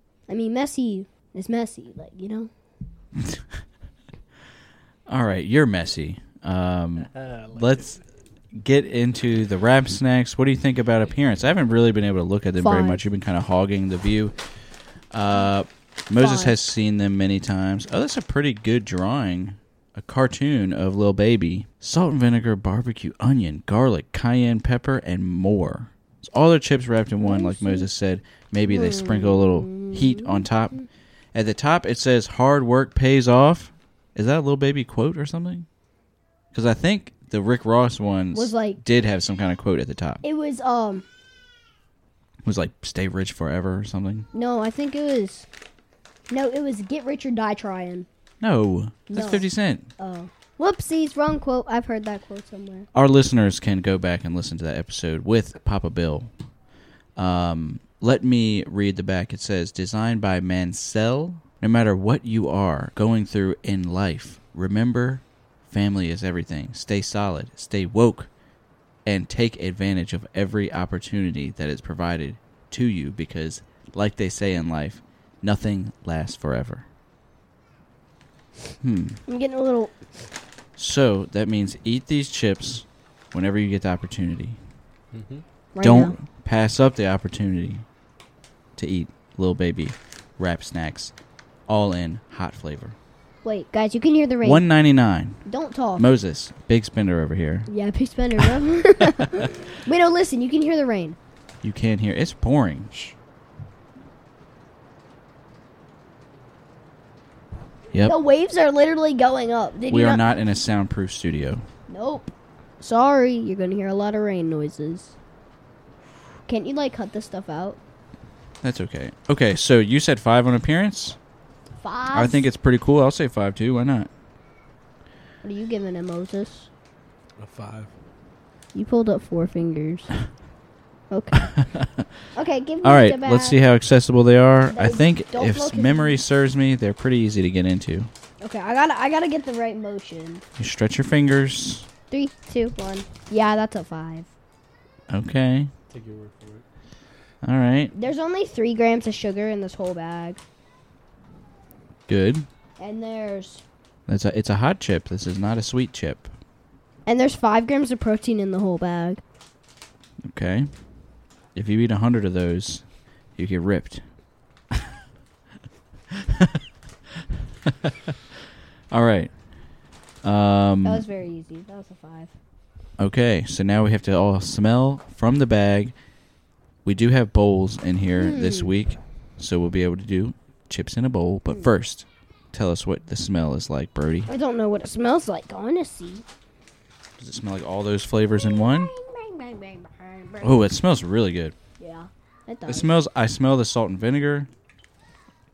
I mean Messi is Messi, like you know. All right, you're Messi. Um, let's get into the wrap snacks. What do you think about appearance? I haven't really been able to look at them very Fine. much. You've been kind of hogging the view. Uh, Moses Fine. has seen them many times. Oh, that's a pretty good drawing. A cartoon of Lil Baby. Salt and vinegar, barbecue, onion, garlic, cayenne pepper, and more. It's all their chips wrapped in one, like Moses said. Maybe they sprinkle a little heat on top. At the top, it says "Hard work pays off." Is that a little baby quote or something? Because I think the Rick Ross ones Was like- did have some kind of quote at the top. It It was um was like "Stay rich forever" or something. no, I think it was no, it was get rich or die trying. No, that's No. Fifty Cent. Oh, whoopsies, wrong quote. I've heard that quote somewhere. Our listeners can go back and listen to that episode with Papa Bill. Um, let me read the back. It says, "Designed by Mansell." No matter what you are going through in life, remember, family is everything. Stay solid. Stay woke. and take advantage of every opportunity that is provided to you because, like they say in life, nothing lasts forever. Hmm. I'm getting a little. So that means eat these chips whenever you get the opportunity. hmm Right Don't now. pass up the opportunity to eat little baby wrap snacks, all in hot flavor. wait, guys. You can hear the rain. One ninety nine. Don't talk. Moses, big spender over here. yeah, big spender, bro. Wait, no, listen. You can hear the rain. You can't hear. It's pouring. Yep. The waves are literally going up. Did we you are not in a soundproof studio. Nope. Sorry, you're gonna hear a lot of rain noises. Can't you like cut this stuff out? That's okay. Okay, so you said five on appearance. Five. I think it's pretty cool. I'll say five too. Why not? What are you giving him, Moses? A five. You pulled up four fingers. Okay. okay, give me All right, the back. let's see how accessible they are. I Don't- think don't if look at memory me. serves me, they're pretty easy to get into. Okay, I gotta I gotta get the right motion. You stretch your fingers. Three, two, one. Yeah, that's a five. Okay. Take your word for it. All right. There's only three grams of sugar in this whole bag, Good. and there's That's a, it's a hot chip. This is not a sweet chip. and there's five grams of protein in the whole bag. Okay. If you eat a hundred of those, you get ripped. All right. Um, That was very easy. That was a five. Okay, so now we have to all smell from the bag. We do have bowls in here this week, so we'll be able to do chips in a bowl. But first, tell us what the smell is like, Brody. I don't know what it smells like. I want to see. Does it smell like all those flavors in one? Oh, it smells really good. Yeah. It It does. smells. I smell the salt and vinegar.